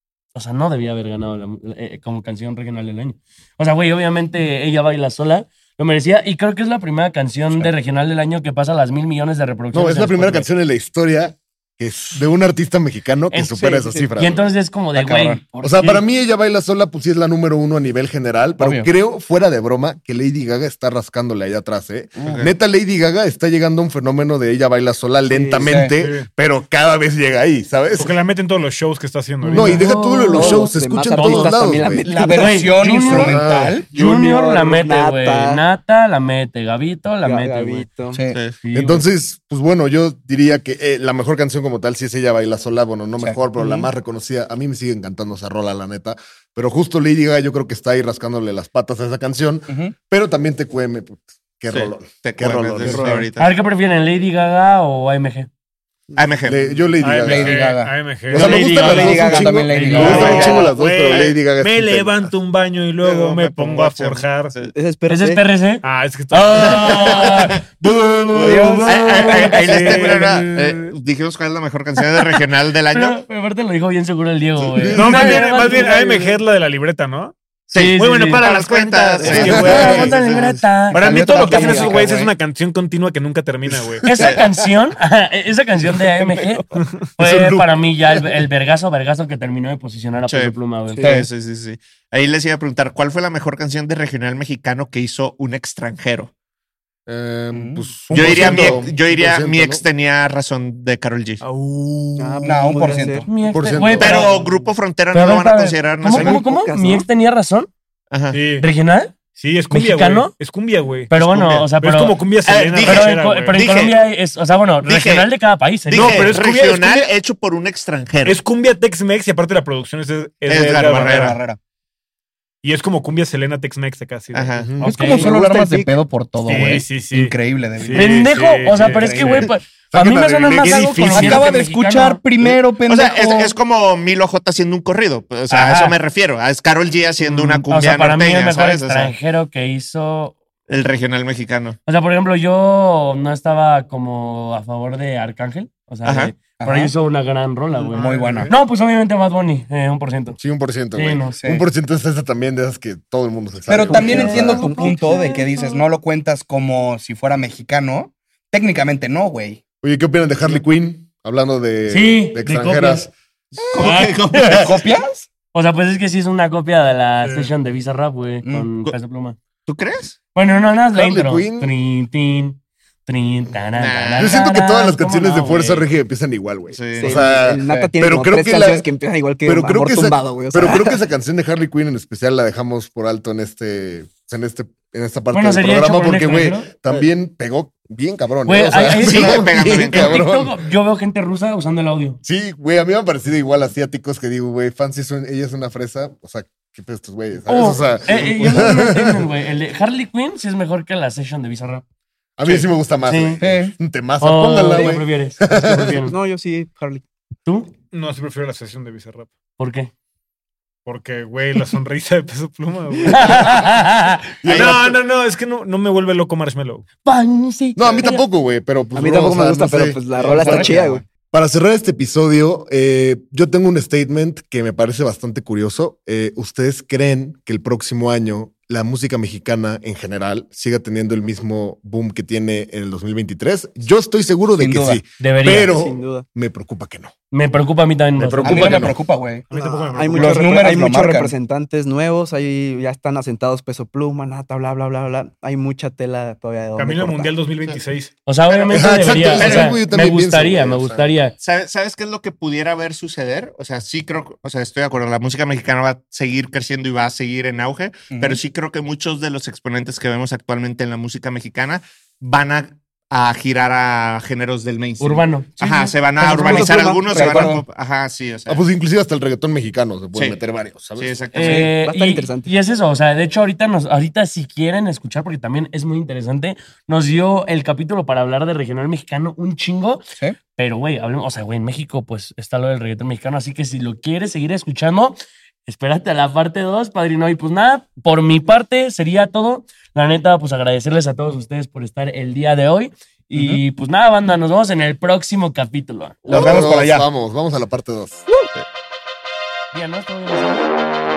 O sea, no debía haber ganado la- eh, como canción regional del año. O sea, güey, obviamente ella baila sola, lo merecía. Y creo que es la primera canción de regional del año que pasa las mil millones de reproducciones. No, es en la primera Spotify. canción en la historia que es de un artista mexicano que En- supera sí, esas sí. cifras. Y güey. entonces es como de, Está cabrón. güey. ¿por o sea, qué? para mí ella baila sola, pues sí es la número uno a nivel general, pero Obvio. creo, fuera de broma, que Lady Gaga está rascándole allá atrás, ¿eh? Ok. Neta, Lady Gaga está llegando a un fenómeno de ella baila sola lentamente, sí. pero cada vez llega ahí, ¿sabes? Porque la meten todos los shows que está haciendo. No, y ahorita. deja todo lo de los Todos shows, se los demás escucha en todos artistas lados. también la güey. meten. La versión Güey, Junior- instrumental. Junior la Junior, mete, Nata. güey. Nata la mete. Gabito la mete, güey. Gabito. Sí. Sí, Entonces, pues bueno, yo diría que eh, la mejor canción como tal sí es Ella Baila Sola, bueno, no Sí. mejor, pero la más reconocida. A mí me sigue encantando esa rola, la neta. Pero justo Lady Gaga yo creo que está ahí rascándole las patas a esa canción, Ujú. pero también te cueme, puta. Qué Sí, rolón. Te Qué cuernas rolón, de qué esa rolón. güey. A ahorita. ver qué prefieren, Lady Gaga o AMG. AMG. Le- yo Lady AMG, Gaga. Lady Gaga. O sea, AMG. me Lady gustan las Gaga, dos un Gaga, chingo. también Lady Me gustan Gaga. un chingo las dos, pero Güey, Lady Gaga es Me un tema. levanto un baño y luego me pongo a forjar. Sí. Esa es Ese es PRC. PRC. Ah, es que Ah, Ah, Ahí- ahí- ahí les tengo Sí. una, eh, dijimos cuál es la mejor canción de regional del año. pero, pero aparte lo dijo bien seguro el Diego, güey. No, más Sí, bien, sí, más bien sí, AMG es la de la libreta, ¿no? Sí, sí, Muy bueno, sí. para Para las las cuentas. cuentas. Es que, Sí. güey, Ah, Sí, ponte sí, en sí. grata. Para mí Salió todo lo que otra hacen esos música, güeyes es güey. una canción continua que nunca termina, güey. Esa canción, e-, esa canción de AMG Es fue un loop. para mí ya el, el vergazo, vergazo que terminó de posicionar a Sí. Peso Pluma, güey. Sí, sí, sí, sí. Ahí les iba a preguntar, ¿cuál fue la mejor canción de regional mexicano que hizo un extranjero? Eh, pues, Yo diría, mi, 1%, ex- yo diría, mi 1%, ex tenía razón de Carol G. Au. Ah, No, un por podría ciento. ser. Mi ex- Por ciento. güey, Pero Grupo Frontera no pero lo van a espérame, considerar ¿Cómo, nacional. cómo, cómo? Pocas, Mi ¿no? ex tenía razón. Ajá. Sí. ¿Regional? Sí, es cumbia, ¿Mexicano? güey. Es cumbia, güey. Pero bueno, cumbia. o sea, pero. es como cumbia selena. dije- pero, en, ranchera, Co- güey. pero en Dije- Colombia es, o sea, bueno, dije- regional de cada país. ¿eh? Dije, No, pero es cumbia- es regional cumbia- hecho por un extranjero. Es cumbia Tex-Mex y aparte la producción es, es, de Edgar Edgar Barrera. Barrera. Barrera. Y es como cumbia selena Tex-Mex de casi. güey. Ajá. ujú. Es como solo Me gusta la armas el de pic. pedo por todo, Sí, güey. sí, sí. Increíble de Sí. vida. Pendejo, o sea, sí, pero es que, sí. güey, pa- que a mí me para suena vivir más es algo difícil. colombiano Acaba que de mexicano. escuchar primero, O pendejo. sea, es, es como Milo J haciendo un corrido. O sea, Ajá. Mm, a eso me refiero. Es Carol G haciendo una cumbia O sea, para mí norteña, el mejor ¿sabes? O sea, extranjero que hizo. el regional mexicano. O sea, por ejemplo, yo no estaba como a favor de Arcángel. O sea, Ajá. de- pero Ajá. hizo una gran rola, güey. Muy buena. No, pues obviamente Bad Bunny, eh, un por ciento. Sí, un por ciento, Sí, güey. no Sí. Un por ciento es esa también de esas que todo el mundo se sabe. Pero güey. también O sea, entiendo tu punto de que dices, no lo cuentas como si fuera mexicano. Técnicamente no, güey. Oye, ¿qué opinan de Harley Quinn? Hablando de, Sí, de de extranjeras. Ah, ¿Te copias? O sea, pues es que sí es una copia de la session de Bizarrap, güey, con Co- Peso Pluma. ¿Tú crees? Bueno, no, nada, es la Mm, Harley intro. Quinn. Trin, tin, trin, taran, Nah. taran, Yo siento que todas las ¿cómo canciones no, de Fuerza güey? Regia empiezan igual, güey. Sí. O Sí, sea, el Nata tiene pero como creo tres que la- canciones que empiezan igual que pero creo Amor que esa- Tumbado, güey. o sea, Pero creo que esa canción de Harley Quinn en especial la dejamos por alto en este, en este, en esta parte Bueno, del sería hecho programa, por un porque, güey, extranjero. también pegó bien cabrón. Güey, ¿eh? O sea, hay- hay- sí, sigue pegando bien bien En cabrón. TikTok yo veo gente rusa usando el audio. Sí, güey, a mí me han parecido igual asiáticos que digo, güey, Fancy es un- ella es una fresa. O sea, qué pedo estos güeyes, ¿sabes? Oh, Ah, o sea, eh, eh, yo no, no entiendo, güey. El de Harley Quinn sí es mejor que la session de Bizarrap. a mí sí me gusta más. Sí. güey. Eh. Sí. Un temazo, Oh, póngala, ¿qué güey. prefieres? ¿Qué prefieres? No, yo sí, Harley. ¿Tú? No, sí prefiero la sesión de Bizarrap. ¿Por qué? Porque, güey, la sonrisa de peso pluma, güey. Y ahí No, la- no, no, es que no, no me vuelve loco Marshmallow. Pancita. No, a mí tampoco, güey, pero pues, A mí bro, tampoco o me sea, gusta, no pero sé. pues la rola está Para- chida, güey. Para cerrar este episodio, eh, yo tengo un statement que me parece bastante curioso. Eh, ¿Ustedes creen que el próximo año la música mexicana en general siga teniendo el mismo boom que tiene en el 2023? Yo estoy seguro de Sin que duda. sí, Debería. pero Sin duda. me preocupa que no. Me preocupa a mí también. Me bastante. A mí no Preocupa que me no. preocupa, güey. A mí tampoco me Hay preocupa. muchos, Los repre- números hay lo muchos marcan. representantes nuevos, ahí ya están asentados peso pluma, nata, bla, bla, bla, bla. Hay mucha tela todavía de dónde Camino al cortar. Mundial 2026. O sea, obviamente Ajá, exacto, debería. eso o es sea, algo que yo me también gustaría, pienso, me güey, o sea. gustaría. ¿Sabes, ¿Sabes qué es lo que pudiera ver suceder? O sea, sí creo, que- o sea, estoy de acuerdo, la música mexicana va a seguir creciendo y va a seguir en auge, Ujú. pero sí creo que muchos de los exponentes que vemos actualmente en la música mexicana van a, a girar a géneros del mainstream. Urbano. Ajá, se van a Pero urbanizar Pluma, algunos, se van recuerdo. a... pop- Ajá, sí, o sea. Ah, pues inclusive hasta el reggaetón mexicano se pueden Sí. meter varios, ¿sabes? sí, exactamente. Eh, va a estar y- interesante. Y es eso, o sea, de hecho ahorita nos, ahorita si quieren escuchar, porque también es muy interesante, nos dio el capítulo para hablar de regional mexicano un chingo, Sí. pero güey, hablemos, o sea, güey, en México pues está lo del reggaetón mexicano, así que si lo quieres seguir escuchando, espérate a la parte 2, padrino. Y pues nada, por mi parte sería todo. La neta, pues agradecerles a todos ustedes por estar el día de hoy. Y pues nada, banda, nos vemos en el próximo capítulo. Nos Parte vemos por dos, allá. Vamos, vamos a la parte 2. Ya, ¿no? Todo bien, ¿no?